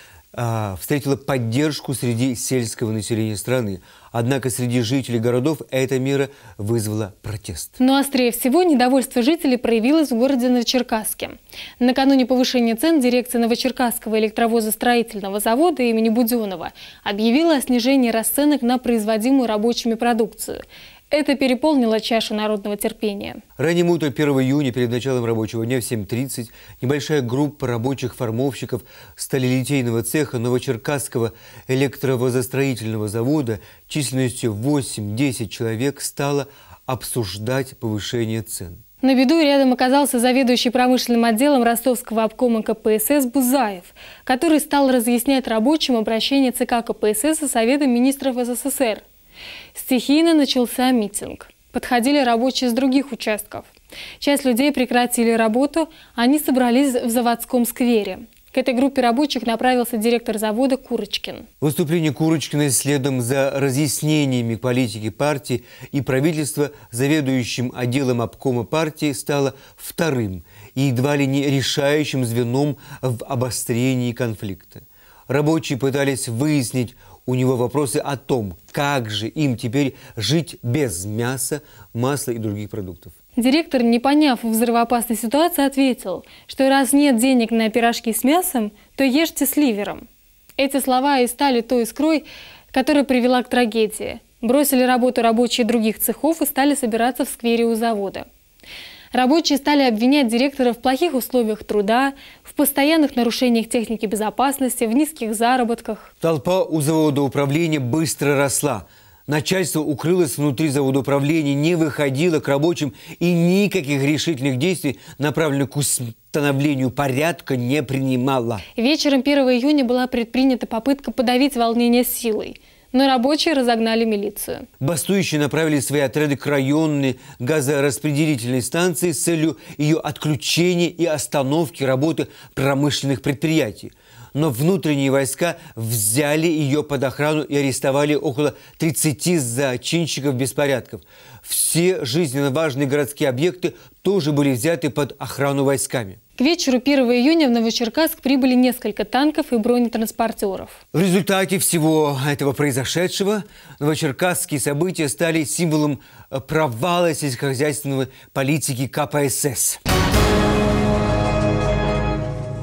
а, встретила поддержку среди сельского населения страны. Однако среди жителей городов эта мера вызвала протест. Но острее всего недовольство жителей проявилось в городе Новочеркасске. Накануне повышения цен дирекция Новочеркасского электровозостроительного завода имени Буденова объявила о снижении расценок на производимую рабочими продукцию. Это переполнило чашу народного терпения. Ранним утром 1 июня, перед началом рабочего дня в 7.30, небольшая группа рабочих формовщиков сталелитейного цеха Новочеркасского электровозостроительного завода численностью 8-10 человек стала обсуждать повышение цен. На беду рядом оказался заведующий промышленным отделом ростовского обкома КПСС Бузаев, который стал разъяснять рабочим обращение ЦК КПСС и Совета министров СССР – Стихийно начался митинг. Подходили рабочие с других участков. Часть людей прекратили работу, они собрались в заводском сквере. К этой группе рабочих направился директор завода Курочкин. Выступление Курочкина следом за разъяснениями политики партии и правительства заведующим отделом обкома партии стало вторым и едва ли не решающим звеном в обострении конфликта. Рабочие пытались выяснить у него вопросы о том, как же им теперь жить без мяса, масла и других продуктов. Директор, не поняв взрывоопасной ситуации, ответил, что раз нет денег на пирожки с мясом, то ешьте с ливером. Эти слова и стали той искрой, которая привела к трагедии. Бросили работу рабочие других цехов и стали собираться в сквере у завода. Рабочие стали обвинять директора в плохих условиях труда, в постоянных нарушениях техники безопасности, в низких заработках. Толпа у завода управления быстро росла. Начальство укрылось внутри завода управления, не выходило к рабочим и никаких решительных действий, направленных к установлению порядка, не принимало. Вечером 1 июня была предпринята попытка подавить волнение силой – но рабочие разогнали милицию. Бастующие направили свои отряды к районной газораспределительной станции с целью ее отключения и остановки работы промышленных предприятий. Но внутренние войска взяли ее под охрану и арестовали около 30 зачинщиков беспорядков. Все жизненно важные городские объекты тоже были взяты под охрану войсками. К вечеру 1 июня в Новочеркасск прибыли несколько танков и бронетранспортеров. В результате всего этого произошедшего новочеркасские события стали символом провала сельскохозяйственной политики КПСС.